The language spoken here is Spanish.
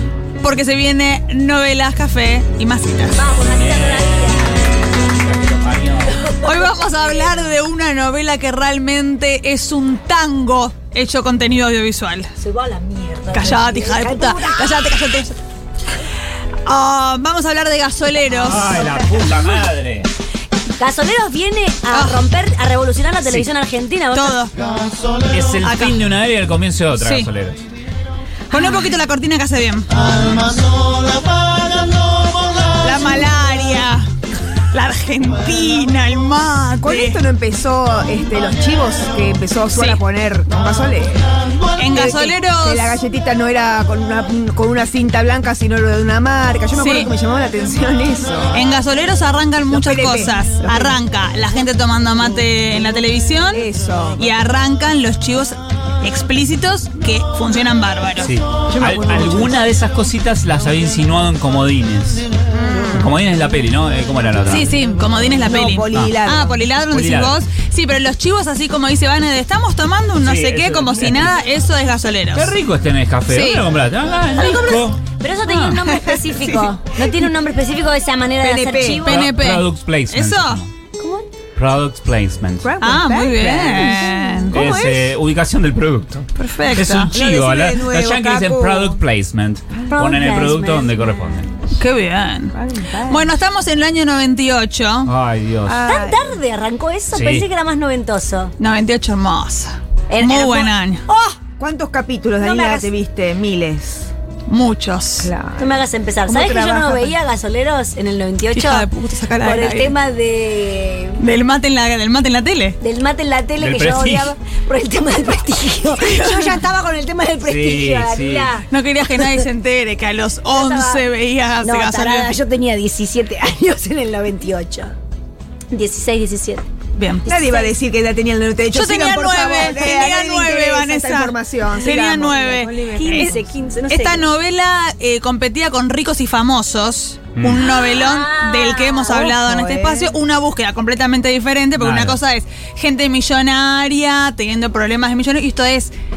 porque se viene novelas, café y masitas. Vamos, Anita Hoy vamos a hablar de una novela que realmente es un tango hecho contenido audiovisual. Se va a la mierda. Callate, hija de puta. Callate, callate. Ah, vamos a hablar de gasoleros. ¡Ay, la puta madre! Gasoleros viene a Ah. romper, a revolucionar la televisión argentina. ¿vos Todo. Es el Acá. fin de una era y el comienzo de otra, Sí. gasoleros. Pon un poquito la cortina que hace bien. La malaria. La Argentina, el Con mate. esto no empezó este, los chivos que empezó Suar Sí. a poner con gasoles. En Que- que- gasoleros. que la galletita no era con una, con una cinta blanca, sino lo de una marca. Yo me Sí. acuerdo que me llamaba la atención eso. En gasoleros arrancan muchas PLP, cosas. los PLP. Arranca la gente tomando mate en la televisión. Eso. Y arrancan los chivos explícitos que funcionan bárbaros. Sí. me Al- acuerdo mucho alguna de esas cositas las había insinuado en Comodines. Comodines es la peli, ¿no? Eh, ¿Cómo era la otra? Sí, sí, comodín es la No, peli. poliladro. Ah, poliladro, decís Poliladro. vos. Sí, pero los chivos, así como dice Vane, de estamos tomando un no Sí, sé qué, eso- como si es- nada, eso es gasoleros. Qué rico este Nescafé. Sí. ¿Dónde lo compraste? Ah, en Disco. Pero eso tenía Ah. un nombre específico. No tiene un nombre específico de esa manera de hacer PNP. chivo. PNP. Product placement. ¿Eso? ¿Cómo? Product placement. Ah, muy bien. ¿Cómo es? eh, ubicación del producto. Perfecto. Es un Lo chivo. decime La, de nuevo, las yankees dicen Cacu. product placement. Ponen el producto placement. donde corresponde. Qué bien. Bueno, estamos en el año 98. Ay, Dios. Tan tarde arrancó eso, Sí. pensé que era más noventoso. 98 hermoso. Era- Muy era- buen año. ¡Oh! ¿Cuántos capítulos, No me Daniela, hagas- te viste? Miles. Muchos. No me hagas empezar. ¿Cómo ¿Sabes que yo no trabajas? veía gasoleros en el 98? Hija de puta, sacala por del el aire. tema de Del mate en la, del mate en la tele. del mate en la tele Del que prestigio. yo odiaba por el tema del prestigio. Yo ya estaba con el tema del prestigio, sí. Daniela. No querías que nadie se entere que a los Yo 11 estaba- veías no, tarada, gasoleros. yo tenía 17 años en el 98. 16, 17. Bien. Nadie va a decir que ya tenía el 98. Yo tenía Sigan, por favor. nueve, Eh, a tenía nadie le nueve, interesa Vanessa. esta información. Tenía Sigamos, nueve. Oliver. Eh, 15, 15, no sé. Esta novela eh, competía con Ricos y Famosos, Mm. un novelón Ah, del que hemos hablado en ojo, este eh. espacio, una búsqueda completamente diferente, porque Claro. una cosa es gente millonaria, teniendo problemas de millones, y esto es